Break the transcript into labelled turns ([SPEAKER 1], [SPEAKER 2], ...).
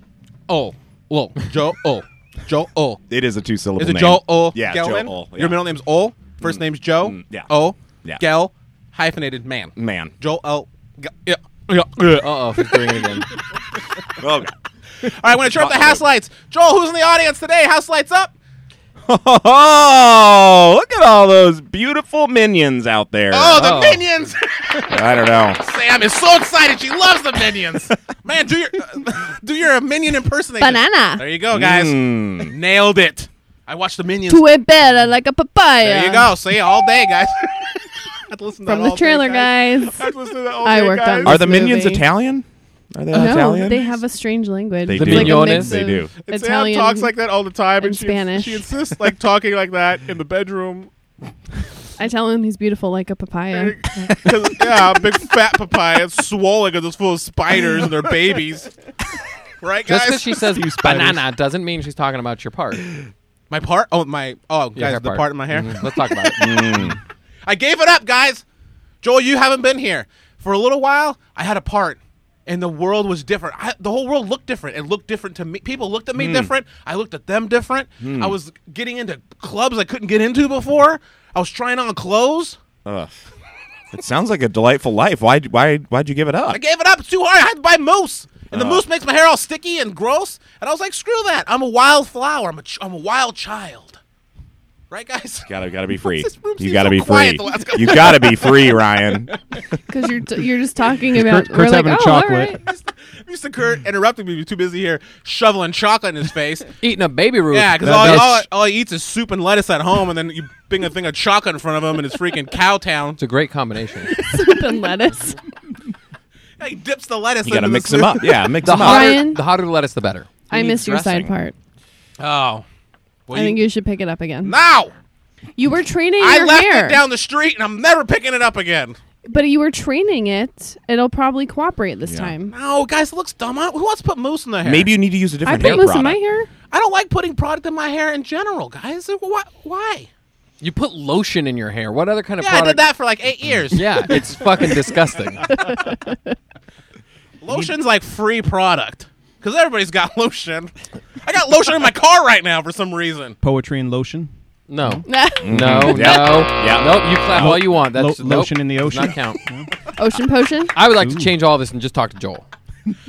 [SPEAKER 1] Oh. Well, Joel. Oh. Joel. Oh.
[SPEAKER 2] It is a two syllable.
[SPEAKER 1] Is it Joel O. Gelman?
[SPEAKER 2] Yeah. Joel. Yeah. Mm-hmm. Mm,
[SPEAKER 1] Your middle name's O. First name's Joe.
[SPEAKER 2] yeah.
[SPEAKER 1] O.
[SPEAKER 2] Yeah.
[SPEAKER 1] Gel. Hyphenated man.
[SPEAKER 2] man.
[SPEAKER 1] Joel L. Ge- yeah. Yeah. Yeah. All
[SPEAKER 3] Uh oh, he's doing it again.
[SPEAKER 2] Oh,
[SPEAKER 1] right, I'm going to turn up the house lights. Joel, who's in the audience today? House lights up.
[SPEAKER 2] Oh, look at all those beautiful minions out there.
[SPEAKER 1] Oh, the
[SPEAKER 3] Oh.
[SPEAKER 1] minions.
[SPEAKER 2] I don't know.
[SPEAKER 1] Sam is so excited. She loves the minions. Man, do your do your minion impersonation.
[SPEAKER 4] Banana.
[SPEAKER 1] There you go, guys.
[SPEAKER 2] Mm.
[SPEAKER 1] Nailed it. I watched the minions.
[SPEAKER 4] To it better like a papaya.
[SPEAKER 1] There you go. See all day, guys. I'd listen to
[SPEAKER 4] From
[SPEAKER 1] that
[SPEAKER 4] the
[SPEAKER 1] all day,
[SPEAKER 4] trailer,
[SPEAKER 1] guys.
[SPEAKER 4] guys.
[SPEAKER 1] I'd listen to that all
[SPEAKER 4] I
[SPEAKER 1] day,
[SPEAKER 4] worked
[SPEAKER 1] guys.
[SPEAKER 4] on
[SPEAKER 2] Are
[SPEAKER 4] This
[SPEAKER 2] the minions
[SPEAKER 4] movie.
[SPEAKER 2] Italian? Are they
[SPEAKER 4] No,
[SPEAKER 2] Italian?
[SPEAKER 4] they have a strange language.
[SPEAKER 2] They
[SPEAKER 4] It's
[SPEAKER 2] do.
[SPEAKER 4] Like a mix
[SPEAKER 3] Mignones.
[SPEAKER 2] They
[SPEAKER 4] of
[SPEAKER 2] do.
[SPEAKER 1] And
[SPEAKER 4] Italian
[SPEAKER 1] Sam talks like that all the time, and
[SPEAKER 4] and
[SPEAKER 1] she,
[SPEAKER 4] Spanish.
[SPEAKER 1] she insists like talking like that in the bedroom.
[SPEAKER 4] I tell him he's beautiful like a papaya.
[SPEAKER 1] 'Cause, yeah, a big fat papaya, it's swollen because it's full of spiders and their babies. Right, guys.
[SPEAKER 3] Just because she says banana doesn't mean she's talking about your part.
[SPEAKER 1] my part, oh my, oh
[SPEAKER 3] Your
[SPEAKER 1] guys,
[SPEAKER 3] hair
[SPEAKER 1] the part in my hair.
[SPEAKER 3] Mhm. Let's talk about it.
[SPEAKER 1] I gave it up, guys. Joel, you haven't been here for a little while. I had a part, and the world was different. I, the whole world looked different. It looked different to me. People looked at me different. I looked at them different. I was getting into clubs I couldn't get into before. I was trying on clothes.
[SPEAKER 2] Ugh. It sounds like a delightful life. Why? Why? Why'd you give it up?
[SPEAKER 1] I gave it up. It's too hard. I had to buy moose, and
[SPEAKER 2] Uh-huh.
[SPEAKER 1] the moose makes my hair all sticky and gross. And I was like, screw that. I'm a wild flower. I'm a, ch- I'm a wild child. Right, guys?
[SPEAKER 2] Gotta, gotta be free.
[SPEAKER 1] This room
[SPEAKER 2] You
[SPEAKER 1] seems
[SPEAKER 2] gotta
[SPEAKER 1] so
[SPEAKER 2] be
[SPEAKER 1] quiet
[SPEAKER 2] free.
[SPEAKER 1] the last couple-
[SPEAKER 2] You gotta be free, Ryan.
[SPEAKER 4] Because you're, t- you're just talking about.
[SPEAKER 5] Kurt's
[SPEAKER 4] we're like,
[SPEAKER 5] having a
[SPEAKER 4] oh,
[SPEAKER 5] chocolate.
[SPEAKER 4] all right.
[SPEAKER 1] Mr. Kurt interrupted me. He was too busy here shoveling chocolate in his face.
[SPEAKER 3] Eating a baby root.
[SPEAKER 1] Yeah, because
[SPEAKER 5] That-
[SPEAKER 1] all,
[SPEAKER 5] that's-
[SPEAKER 1] all, all he eats is soup and lettuce at home, and then you bring a thing of chocolate in front of him, and it's freaking Cowtown.
[SPEAKER 3] it's a great combination.
[SPEAKER 4] Soup and lettuce.
[SPEAKER 1] He dips the lettuce.
[SPEAKER 2] You gotta
[SPEAKER 1] into the
[SPEAKER 2] mix them
[SPEAKER 1] soup.
[SPEAKER 2] up. Yeah, mix
[SPEAKER 3] The
[SPEAKER 2] them up.
[SPEAKER 4] hot-
[SPEAKER 3] hotter,
[SPEAKER 4] Ryan?
[SPEAKER 3] the hotter the lettuce, the better.
[SPEAKER 4] I
[SPEAKER 2] needs
[SPEAKER 4] missed your
[SPEAKER 2] dressing?
[SPEAKER 4] side part.
[SPEAKER 1] Oh, Well,
[SPEAKER 4] I
[SPEAKER 1] you-
[SPEAKER 4] think you should pick it up again.
[SPEAKER 1] now
[SPEAKER 4] You were training
[SPEAKER 1] I
[SPEAKER 4] your
[SPEAKER 1] left
[SPEAKER 4] hair,
[SPEAKER 1] it down the street, and I'm never picking it up again.
[SPEAKER 4] but you were training it. It'll probably cooperate this time.
[SPEAKER 1] No, guys, it looks dumb. I- Who wants to put mousse in their hair?
[SPEAKER 2] Maybe you need to use a
[SPEAKER 4] I
[SPEAKER 2] different
[SPEAKER 4] put
[SPEAKER 2] hair
[SPEAKER 4] mousse
[SPEAKER 2] product.
[SPEAKER 4] in my hair.
[SPEAKER 1] I don't like putting product in my hair in general, guys. Why? Why?
[SPEAKER 3] You put lotion in your hair. What other kind of
[SPEAKER 1] Yeah, I
[SPEAKER 3] product?
[SPEAKER 1] did that for like eight years.
[SPEAKER 3] Yeah, it's fucking disgusting.
[SPEAKER 1] Lotion's like free product because everybody's got lotion. I got lotion in my car right now for some reason.
[SPEAKER 5] Poetry and lotion.
[SPEAKER 3] No.
[SPEAKER 4] Mhm.
[SPEAKER 3] No, no,
[SPEAKER 2] Yeah. Yeah.
[SPEAKER 3] nope. You clap all you want. That's
[SPEAKER 5] Lo-
[SPEAKER 3] nope.
[SPEAKER 5] lotion in the
[SPEAKER 3] Does
[SPEAKER 5] ocean.
[SPEAKER 3] Not count.
[SPEAKER 4] Ocean potion.
[SPEAKER 3] I would like to change all this and just talk to Joel.